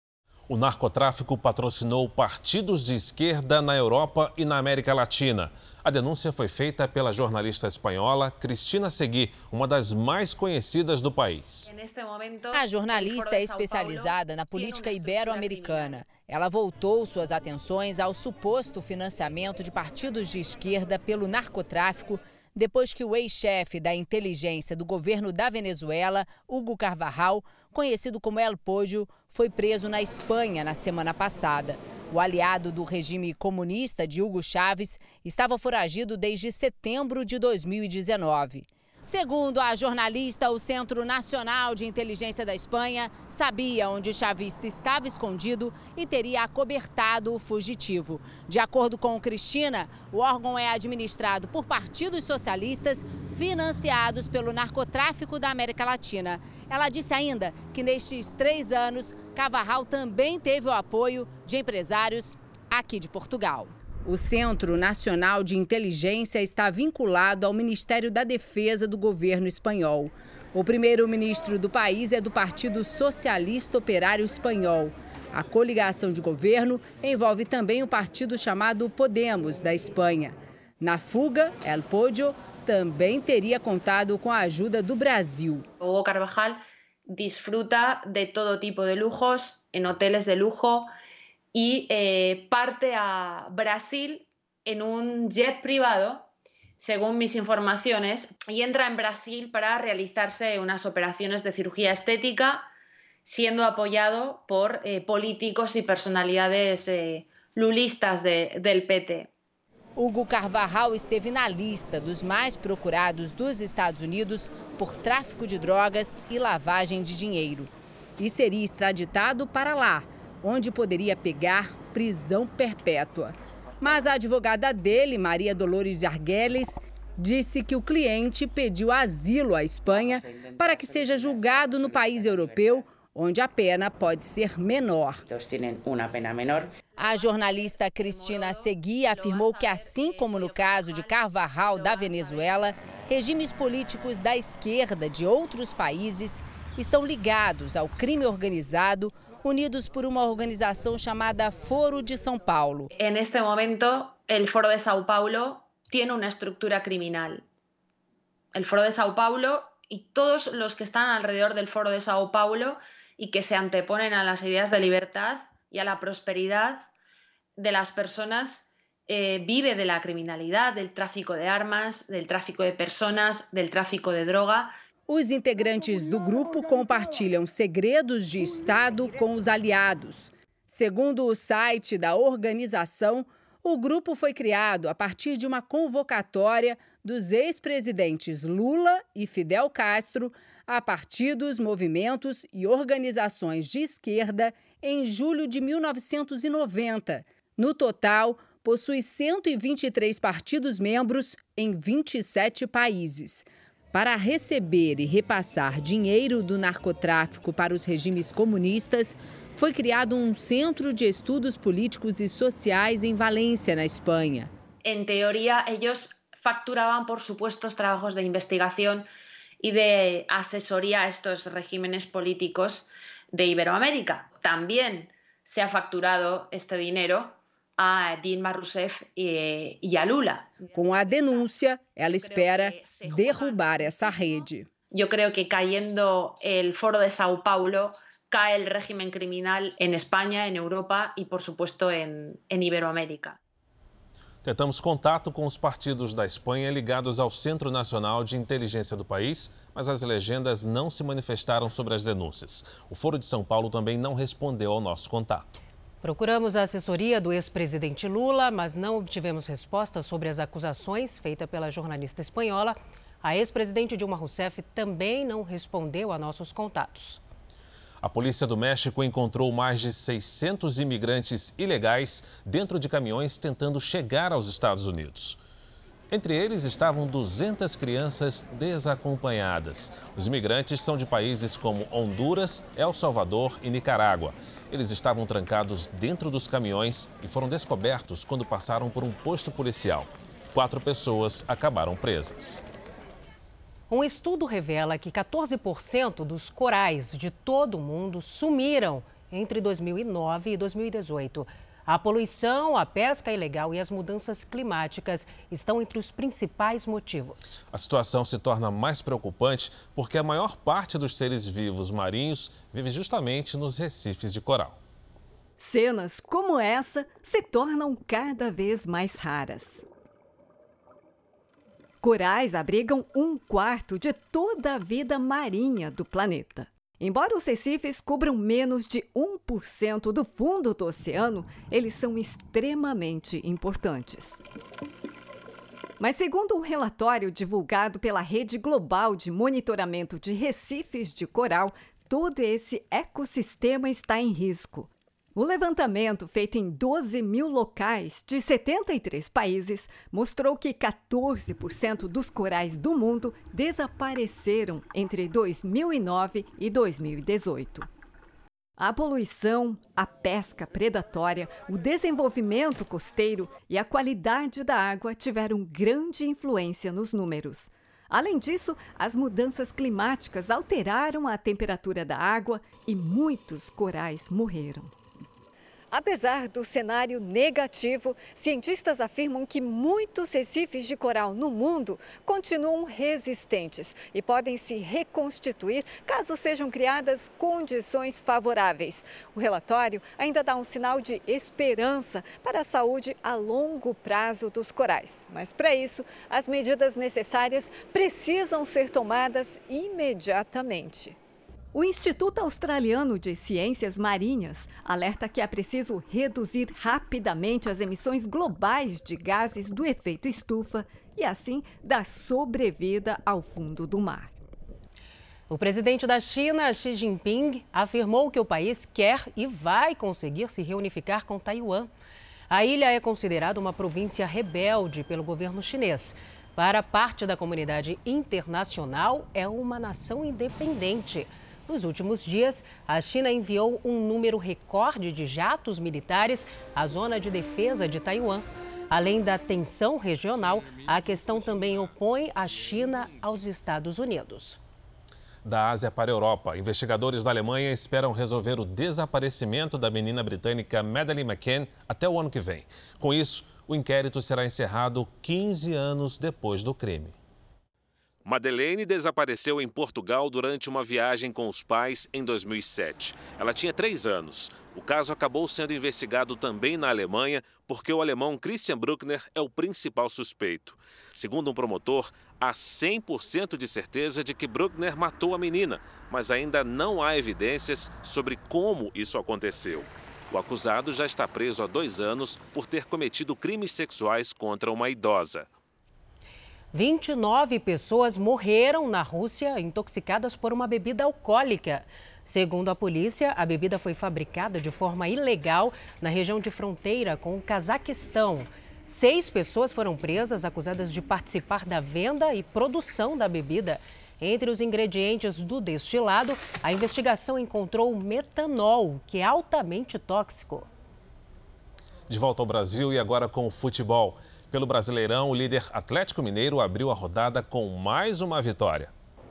O narcotráfico patrocinou partidos de esquerda na Europa e na América Latina. A denúncia foi feita pela jornalista espanhola Cristina Segui, uma das mais conhecidas do país. A jornalista é especializada na política ibero-americana. Ela voltou suas atenções ao suposto financiamento de partidos de esquerda pelo narcotráfico depois que o ex-chefe da inteligência do governo da Venezuela, Hugo Carvajal, conhecido como El Poggio, foi preso na Espanha na semana passada. O aliado do regime comunista de Hugo Chávez estava foragido desde setembro de 2019. Segundo a jornalista, o Centro Nacional de Inteligência da Espanha sabia onde o chavista estava escondido e teria acobertado o fugitivo. De acordo com Cristina, o órgão é administrado por partidos socialistas financiados pelo narcotráfico da América Latina. Ela disse ainda que nestes três anos, Cavarral também teve o apoio de empresários aqui de Portugal. O Centro Nacional de Inteligência está vinculado ao Ministério da Defesa do governo espanhol. O primeiro-ministro do país é do Partido Socialista Operário Espanhol. A coligação de governo envolve também o partido chamado Podemos, da Espanha. Na fuga, El Podio também teria contado com a ajuda do Brasil. Hugo Carvajal desfruta de todo tipo de lujos em hotéis de lujo y eh, parte a Brasil en un jet privado, según mis informaciones, y entra en Brasil para realizarse unas operaciones de cirugía estética, siendo apoyado por eh, políticos y personalidades eh, lulistas de, del PT. Hugo Carvajal esteve na lista dos mais procurados dos Estados Unidos por tráfico de drogas e lavagem de dinheiro. E seria extraditado para lá, onde poderia pegar prisão perpétua. Mas a advogada dele, Maria Dolores Argeles, disse que o cliente pediu asilo à Espanha para que seja julgado no país europeu, onde a pena pode ser menor. A jornalista Cristina Segui afirmou que, assim como no caso de Carvajal da Venezuela, regimes políticos da esquerda de outros países estão ligados ao crime organizado unidos por uma organização chamada Foro de São Paulo. En este momento, el Foro de São Paulo tiene una estructura criminal. El Foro de São Paulo y todos los que están alrededor del Foro de São Paulo y que se anteponen a las ideas de libertad y a la prosperidad de las personas eh, vive de la criminalidad, del tráfico de armas, del tráfico de personas, del tráfico de droga Os integrantes do grupo compartilham segredos de Estado com os aliados. Segundo o site da organização, o grupo foi criado a partir de uma convocatória dos ex-presidentes Lula e Fidel Castro a partidos, movimentos e organizações de esquerda em julho de 1990. No total, possui 123 partidos membros em 27 países para receber e repassar dinheiro do narcotráfico para os regimes comunistas, foi criado um centro de estudos políticos e sociais em Valência, na Espanha. Em teoria, eles facturavam por supuestos trabalhos de investigação e de assessoria a estes regímenes políticos de Iberoamérica. Também se ha facturado este dinheiro a Dilma Rousseff e, e a Lula. Com a denúncia, ela espera derrubar essa rede. Eu creio que caindo o Foro de São Paulo, cai o régimen criminal em Espanha, em Europa e, por supuesto, em, em Iberoamérica. Tentamos contato com os partidos da Espanha ligados ao Centro Nacional de Inteligência do país, mas as legendas não se manifestaram sobre as denúncias. O Foro de São Paulo também não respondeu ao nosso contato. Procuramos a assessoria do ex-presidente Lula, mas não obtivemos resposta sobre as acusações feitas pela jornalista espanhola. A ex-presidente Dilma Rousseff também não respondeu a nossos contatos. A polícia do México encontrou mais de 600 imigrantes ilegais dentro de caminhões tentando chegar aos Estados Unidos. Entre eles estavam 200 crianças desacompanhadas. Os imigrantes são de países como Honduras, El Salvador e Nicarágua. Eles estavam trancados dentro dos caminhões e foram descobertos quando passaram por um posto policial. Quatro pessoas acabaram presas. Um estudo revela que 14% dos corais de todo o mundo sumiram entre 2009 e 2018. A poluição, a pesca ilegal e as mudanças climáticas estão entre os principais motivos. A situação se torna mais preocupante porque a maior parte dos seres vivos marinhos vive justamente nos recifes de coral. Cenas como essa se tornam cada vez mais raras. Corais abrigam um quarto de toda a vida marinha do planeta. Embora os recifes cubram menos de 1% do fundo do oceano, eles são extremamente importantes. Mas, segundo um relatório divulgado pela Rede Global de Monitoramento de Recifes de Coral, todo esse ecossistema está em risco. O levantamento, feito em 12 mil locais de 73 países, mostrou que 14% dos corais do mundo desapareceram entre 2009 e 2018. A poluição, a pesca predatória, o desenvolvimento costeiro e a qualidade da água tiveram grande influência nos números. Além disso, as mudanças climáticas alteraram a temperatura da água e muitos corais morreram. Apesar do cenário negativo, cientistas afirmam que muitos recifes de coral no mundo continuam resistentes e podem se reconstituir caso sejam criadas condições favoráveis. O relatório ainda dá um sinal de esperança para a saúde a longo prazo dos corais. Mas para isso, as medidas necessárias precisam ser tomadas imediatamente. O Instituto Australiano de Ciências Marinhas alerta que é preciso reduzir rapidamente as emissões globais de gases do efeito estufa e, assim, dar sobrevida ao fundo do mar. O presidente da China, Xi Jinping, afirmou que o país quer e vai conseguir se reunificar com Taiwan. A ilha é considerada uma província rebelde pelo governo chinês. Para parte da comunidade internacional, é uma nação independente. Nos últimos dias, a China enviou um número recorde de jatos militares à zona de defesa de Taiwan. Além da tensão regional, a questão também opõe a China aos Estados Unidos. Da Ásia para a Europa, investigadores da Alemanha esperam resolver o desaparecimento da menina britânica Madeleine McCann até o ano que vem. Com isso, o inquérito será encerrado 15 anos depois do crime. Madeleine desapareceu em Portugal durante uma viagem com os pais em 2007. Ela tinha três anos. O caso acabou sendo investigado também na Alemanha, porque o alemão Christian Bruckner é o principal suspeito. Segundo um promotor, há 100% de certeza de que Bruckner matou a menina, mas ainda não há evidências sobre como isso aconteceu. O acusado já está preso há dois anos por ter cometido crimes sexuais contra uma idosa. 29 pessoas morreram na Rússia intoxicadas por uma bebida alcoólica. Segundo a polícia, a bebida foi fabricada de forma ilegal na região de fronteira com o Cazaquistão. Seis pessoas foram presas acusadas de participar da venda e produção da bebida. Entre os ingredientes do destilado, a investigação encontrou metanol, que é altamente tóxico. De volta ao Brasil e agora com o futebol. Pelo Brasileirão, o líder Atlético Mineiro abriu a rodada com mais uma vitória.